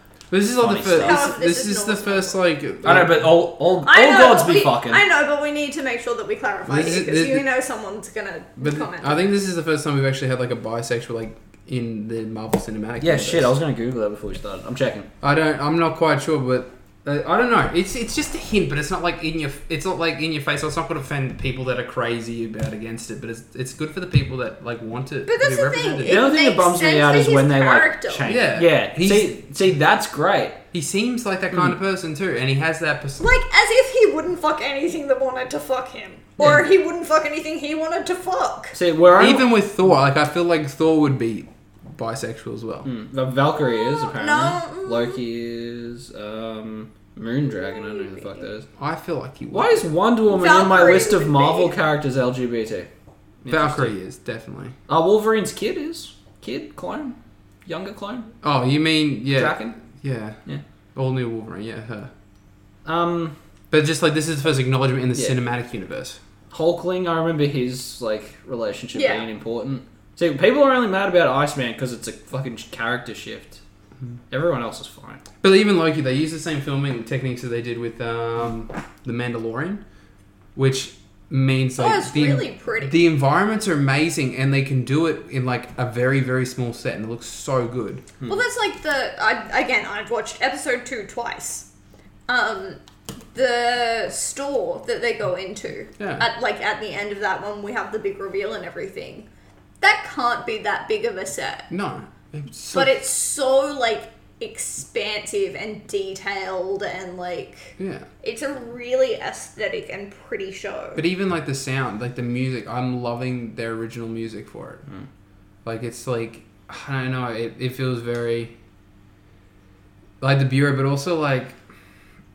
This is like the Funny stuff. first. No, this This, this is is the normal. first like. I know, but all all, all I know, gods but be we- fucking. I know, but we need to make sure that we clarify This it is- because this- you know someone's gonna but comment. I think this is the uh, first time we've actually had like a bisexual like in the Marvel Cinematic. Yeah, Universe. shit. I was gonna Google that before we started. I'm checking. I don't. I'm not quite sure, but uh, I don't know. It's it's just a hint, but it's not like in your. It's not like in your face. Or it's not going to offend people that are crazy about against it. But it's it's good for the people that like want it. But to that's be the represented. thing. The It other thing that makes bums me sense out for is his when they like character. change. Yeah. yeah. He's- See, see, that's great. He seems like that kind of person too, and he has that. Pers- Hmm. like as if he wouldn't fuck anything that wanted to fuck him, or he wouldn't fuck anything he wanted to fuck. See, where I'm Even with Thor, like I feel like Thor would be bisexual as well. The Valkyrie is apparently. No. Loki is. Um, Moondragon. I don't know who the fuck that is. I feel like he would. Why is Wonder Woman on my Valkyrie list of would Marvel be. characters LGBT? Valkyrie is definitely. Uh, Wolverine's kid is kid clone, younger clone, Oh, you mean yeah, Draken. yeah, Yeah. all new Wolverine, yeah, her. Um, But just like this is the first acknowledgement in the Yeah. cinematic universe. Hulkling. I remember his like relationship Yeah. being important. See, people are only mad about Iceman because it's a fucking character shift. Mm-hmm. Everyone else is fine. But even Loki, they use the same filming techniques that they did with um, the Mandalorian, which means Oh, like it's the, really pretty. the environments are amazing and they can do it in like a very very small set and it looks so good. Well, that's like the I, again. I've watched episode two twice. Um, the store that they go into Yeah. at like at the end of that one, we have the big reveal and everything. That can't be that big of a set, No, it's so but it's so like expansive and detailed and like yeah. it's a really aesthetic and pretty show. But even like the sound, like the music, I'm loving their original music for it. Like it's like I don't know, it, it feels very like the bureau, but also like